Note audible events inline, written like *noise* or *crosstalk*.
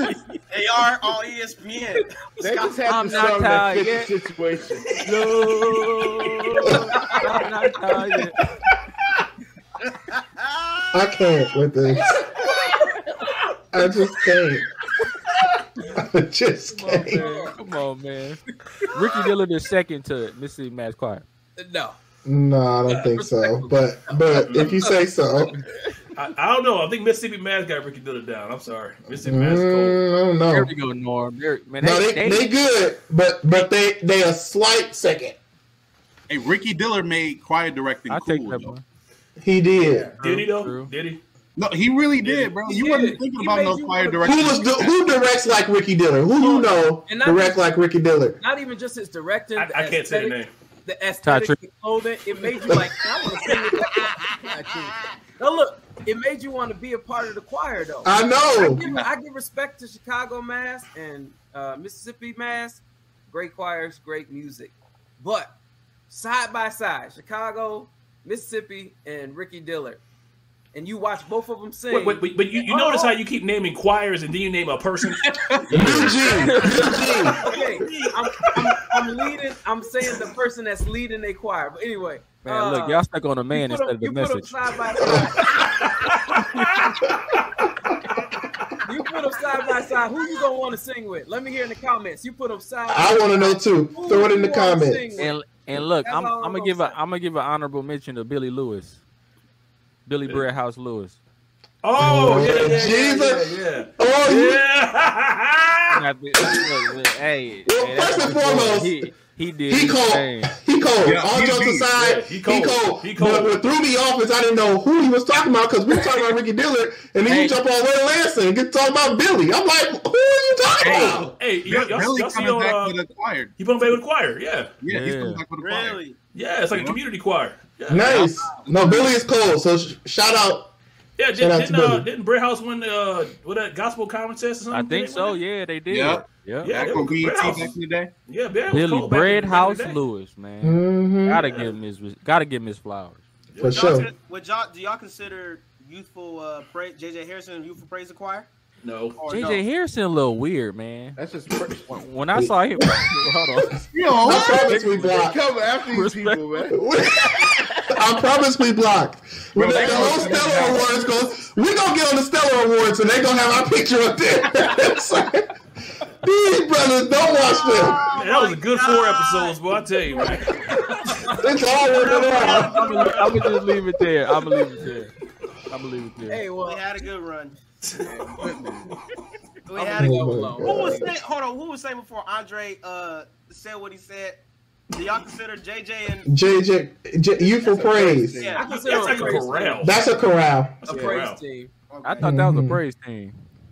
They are all E ESPN. They just Scott- had I'm the not song that tired fits the situation. no, I'm not *laughs* tired. I can't with this. *laughs* I just can't. I just Come on, can't. man. Come on, man. Ricky Dillard is second to Mississippi Mass Choir. No. No, I don't think so. But but if you say so, I, I don't know. I think Mississippi Mass got Ricky Dillard down. I'm sorry, Mississippi Mass. Cold. mm, I don't know. There we go, Norm. There, man, No, they, they, they good, but but they they a slight second. Hey, Ricky Dillard made choir directing I cool. take that though. one. He did. Did he though? True. Did he? No, he really He did, bro. He You did. wasn't thinking He about made no you choir wanna- directing. Who was the, who directs like Ricky Dillard? Who you know And I- direct like Ricky Dillard? Not even just his director. I, the I can't say the name. aesthetic- The aesthetic, the clothing. It made you like, I want to sing *laughs* with that guy. Now look, it made you want to be a part of the choir though. I I know. give, I give respect to Chicago Mass and uh, Mississippi Mass. Great choirs, great music. But side by side, Chicago, Mississippi, and Ricky Dillard. And you watch both of them sing. Wait, wait, wait, but you, you Oh, notice oh. how you keep naming choirs and then you name a person. *laughs* *laughs* Okay, I'm, I'm, I'm leading. I'm saying the person that's leading a choir. But anyway, Man, uh, look, y'all stuck on a man you instead put of them, the you put them message. side *laughs* by side. you put them side by side. Who you gonna want to sing with? Let me hear in the comments. You put them side. I want to know too. Who Throw it in the you wanna comments. sing with? And and look, That's I'm all I'm I'm gonna gonna give say. a I'm gonna give an honorable mention to Billy Lewis, Billy Breadhouse Lewis. Oh, yeah, yeah, yeah, Jesus. yeah, Oh, yeah. you- yeah. *laughs* Look, look, hey, Well, hey, that's first and what he- foremost, he, he did. he his cold. thing. He cold. Yeah, All he jokes beat. aside, Yeah, he he cold. cold. He cold. But what threw me off is I didn't know who he was talking about because we were talking about Ricky Dillard, and then Hey. you jump on Will Lanson and get talking about Billy. I'm like, who are you talking Hey, about? hey, y'all, Billy y'all, y'all see coming on, back uh, with a choir. he put back with a choir. Yeah, Yeah, he's Yeah. coming back with a choir. Really? yeah, it's like a community choir. Yeah, Nice. No, Billy is cold. So sh- shout out. yeah. Shout out Didn't to didn't, uh, Billy. didn't Bray House win the uh, what that gospel contest or something? I think Didn't they so. win it? Yeah, they did. Yeah. Yeah, Yeah. back that on was BET Breadhouse. back in the day. Yeah, Bear was Billy cold back in the- back in Breadhouse the day. Lewis, man. Mhm. Gotta give him his gotta give him his flowers. For Would y'all sure. con- Would y'all do y'all consider youthful uh praise JJ Harrison and youthful praise the choir? No. JJ Harrison a little weird, man. That's just come When I saw him, *laughs* hold on. You know, I promise we blocked. after these Respect. people, man. I promise we blocked. When they the whole gonna- Stellar Awards goes, we're gonna get on the Stellar Awards and they're gonna have our picture up there. It's like, These brothers don't watch them. Oh Man, that was a good four episodes, boy. I tell you, man. It's all working out. I'm gonna, I'm gonna just leave it there. I'm gonna leave it there. I'm gonna leave it there. Hey, We well, had a good run. we I'm had a gonna good. go Oh my alone. Who God. was saying? Hold on. Who was saying before Andre uh said what he said? Do y'all consider JJ and JJ, J, you for praise. yeah? *laughs* I can say That's like a corral. That's a corral. That's a a praise corral. team. I Okay. thought that was a Mhm. praise team.